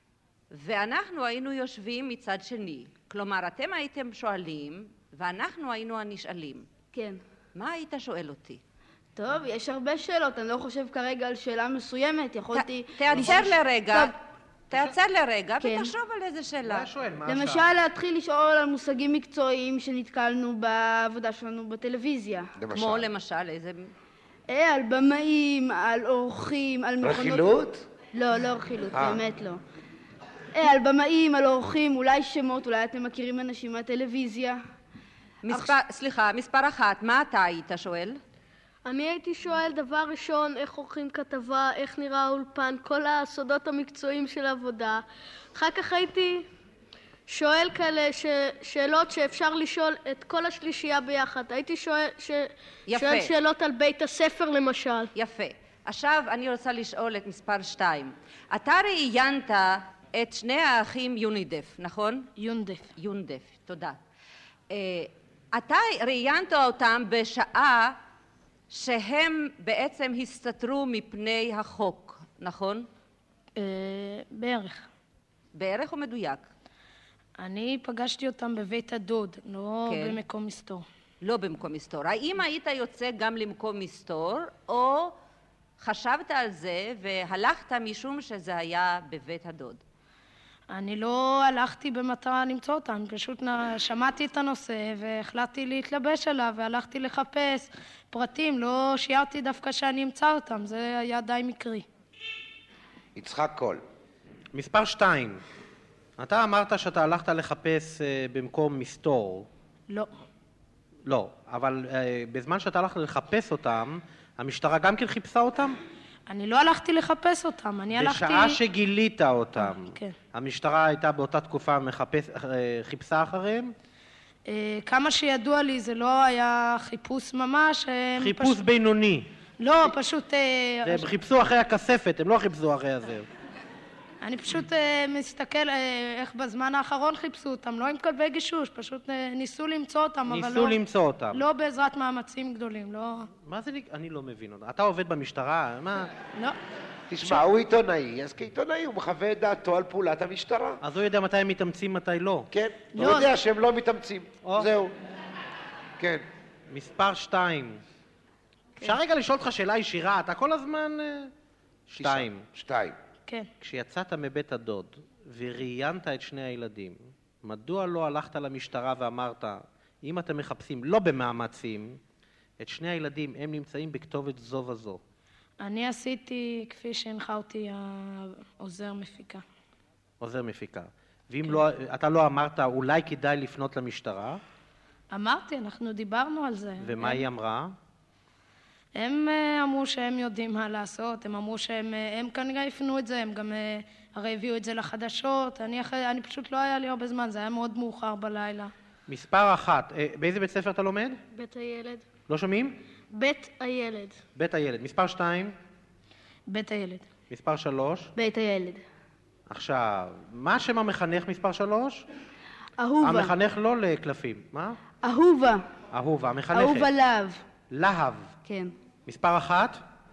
ואנחנו היינו יושבים מצד שני. כלומר, אתם הייתם שואלים, ואנחנו היינו הנשאלים. כן. מה היית שואל אותי? טוב, יש הרבה שאלות, אני לא חושב כרגע על שאלה מסוימת, יכולתי... תיעצר לשאול- לרגע, טוב, תיעצר לרגע כן. ותחשוב על איזה שאלה. מה שואל? למשל, להתחיל לשאול על מושגים מקצועיים שנתקלנו בעבודה שלנו בטלוויזיה. כמו למשל איזה... אה, על במאים, על אורחים, על מכונות... רכילות? לא, לא רכילות, אה. באמת לא. אה, על במאים, על אורחים, אולי שמות, אולי אתם מכירים אנשים מהטלוויזיה. מספר, סליחה, מספר אחת, מה אתה היית שואל? אני הייתי שואל דבר ראשון, איך עורכים כתבה, איך נראה האולפן, כל הסודות המקצועיים של עבודה. אחר כך הייתי שואל כאלה ש... שאלות שאפשר לשאול את כל השלישייה ביחד. הייתי שואל, ש... יפה. שואל שאלות על בית הספר למשל. יפה. עכשיו אני רוצה לשאול את מספר שתיים. אתה ראיינת את שני האחים יונידף, נכון? יונדף. יונדף, תודה. אה, אתה ראיינת אותם בשעה שהם בעצם הסתתרו מפני החוק, נכון? אה, בערך. בערך או מדויק? אני פגשתי אותם בבית הדוד, לא כן. במקום מסתור. לא במקום מסתור. האם היית יוצא גם למקום מסתור, או חשבת על זה והלכת משום שזה היה בבית הדוד? אני לא הלכתי במטרה למצוא אותם, פשוט נ- שמעתי את הנושא והחלטתי להתלבש עליו והלכתי לחפש פרטים, לא שיערתי דווקא שאני אמצא אותם, זה היה די מקרי. יצחק קול. מספר שתיים, אתה אמרת שאתה הלכת לחפש אה, במקום מסתור. לא. לא, אבל אה, בזמן שאתה הלכת לחפש אותם, המשטרה גם כן חיפשה אותם? אני לא הלכתי לחפש אותם, אני הלכתי... בשעה שגילית אותם, כן. המשטרה הייתה באותה תקופה מחפש, אה, חיפשה אחריהם? אה, כמה שידוע לי זה לא היה חיפוש ממש, הם חיפוש פשוט... בינוני. לא, פשוט... אה, הם חיפשו אחרי הכספת, הם לא חיפשו אחרי הזה. אני פשוט אה, מסתכל אה, איך בזמן האחרון חיפשו אותם, לא עם כלבי גישוש, פשוט אה, ניסו למצוא אותם, אבל ניסו לא... למצוא אותם. לא בעזרת מאמצים גדולים, לא... מה זה, נק- אני לא מבין אותה. אתה עובד במשטרה, מה? לא. תשמע, הוא עיתונאי, אז כן. כעיתונאי הוא מחווה את דעתו על פעולת המשטרה. אז הוא יודע מתי הם מתאמצים, מתי לא. כן, הוא לא. יודע שהם לא מתאמצים. זהו. כן. מספר שתיים. אפשר רגע לשאול אותך שאלה ישירה, אתה כל הזמן... אה, שתיים. שתיים. כן. כשיצאת מבית הדוד וראיינת את שני הילדים, מדוע לא הלכת למשטרה ואמרת, אם אתם מחפשים, לא במאמצים, את שני הילדים, הם נמצאים בכתובת זו וזו. אני עשיתי כפי שהנחה אותי העוזר מפיקה. עוזר מפיקה. ואם לא, אתה לא אמרת, אולי כדאי לפנות למשטרה, אמרתי, אנחנו דיברנו על זה. ומה הם- היא אמרה? הם אה, אמרו שהם יודעים מה לעשות, הם אמרו שהם אה, הם כנראה יפנו את זה, הם גם אה, הרי הביאו את זה לחדשות, אני, אחרי, אני פשוט לא היה לי הרבה זמן, זה היה מאוד מאוחר בלילה. מספר אחת, אה, באיזה בית ספר אתה לומד? בית הילד. לא שומעים? בית הילד. בית הילד. מספר שתיים, בית הילד. מספר שלוש. בית הילד. עכשיו, מה שם המחנך מספר שלוש? אהובה. המחנך לא לקלפים, מה? אהובה. אהובה, המחנכת. אהוב עליו. להב. כן. מספר אחת,